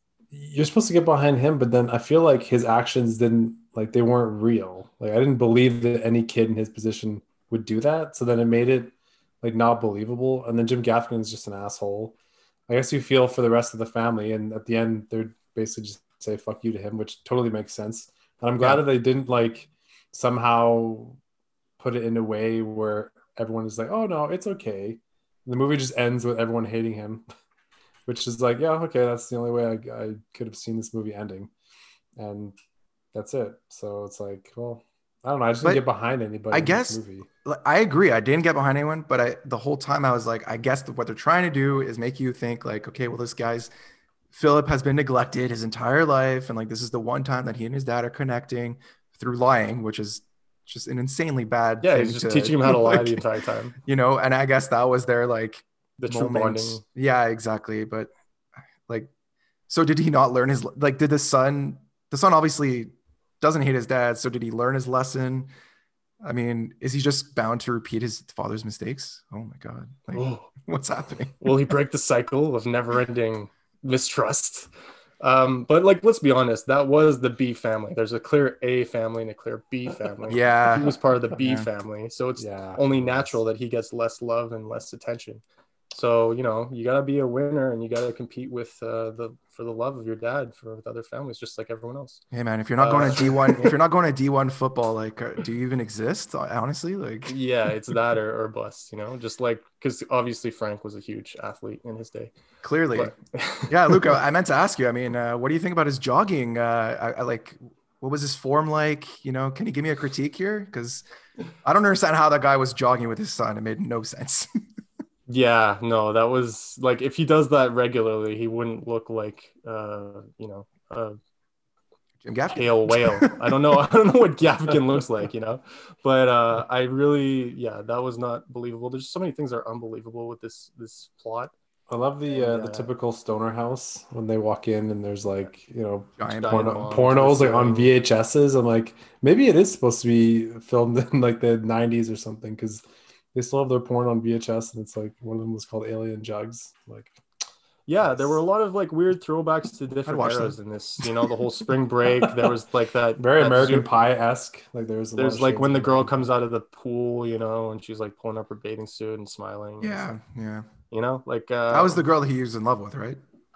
you're supposed to get behind him, but then I feel like his actions didn't like they weren't real. Like I didn't believe that any kid in his position would do that. So then it made it like not believable. And then Jim Gaffigan is just an asshole. I guess you feel for the rest of the family, and at the end they're basically just say "fuck you" to him, which totally makes sense. And I'm glad that they didn't like somehow put it in a way where everyone is like, "Oh no, it's okay." The movie just ends with everyone hating him, which is like, "Yeah, okay, that's the only way I, I could have seen this movie ending," and that's it. So it's like, well, I don't know. I just But didn't get behind anybody. I in this guess like, I agree. I didn't get behind anyone, but I the whole time I was like, I guess that what they're trying to do is make you think like, okay, well, this guy's Philip has been neglected his entire life, and like this is the one time that he and his dad are connecting through lying, which is just an insanely bad. Yeah, thing he's just to- teaching him how to lie like, the entire time. You know, and I guess that was their like The true moment. bonding. Yeah, exactly. But like, so did he not learn his like? Did the son? The son obviously doesn't hate his dad. So did he learn his lesson? I mean, is he just bound to repeat his father's mistakes? Oh my god! Like, what's happening? Will he break the cycle of never ending mistrust? Um, but like, let's be honest, that was the B family. There's a clear A family and a clear B family. Yeah. He was part of the B Yeah. family. So it's Yeah. only natural that he gets less love and less attention. So, you know, you gotta be a winner and you gotta compete with uh, the, for the love of your dad, for with other families, just like everyone else. Hey man, if you're not Uh, going to D one, if you're not going to D one football, like, uh, do you even exist? Honestly, like, yeah, it's that or, or bust, you know, just like, cause obviously Frank was a huge athlete in his day. Clearly, But- yeah, Luca. I meant to ask you. I mean, uh, what do you think about his jogging? Uh, I, I like, what was his form like? You know, can you give me a critique here? Because I don't understand how that guy was jogging with his son. It made no sense. Yeah, no, that was like if he does that regularly, he wouldn't look like uh, you know, a Jim Gaffigan. pale whale. I don't know. I don't know what Gaffigan looks like, you know. But uh, I really, yeah, that was not believable. There's so many things that are unbelievable with this this plot. I love the uh, the typical stoner house when they walk in and there's like you know Giant porno- moms. pornos like on VHSs. I'm like maybe it is supposed to be filmed in like the 90s or something because they still have their porn on VHS and it's like one of them was called Alien Jugs. Like Yeah, there were a lot of like weird throwbacks to different watch eras that. in this. You know, the whole spring break. There was like that very that American super- Pie esque. Like there was a lot There's of like shades when the of- girl comes out of the pool, you know, and she's like pulling up her bathing suit and smiling. Yeah, yeah. You know, like uh, that was the girl that he was in love with, right? That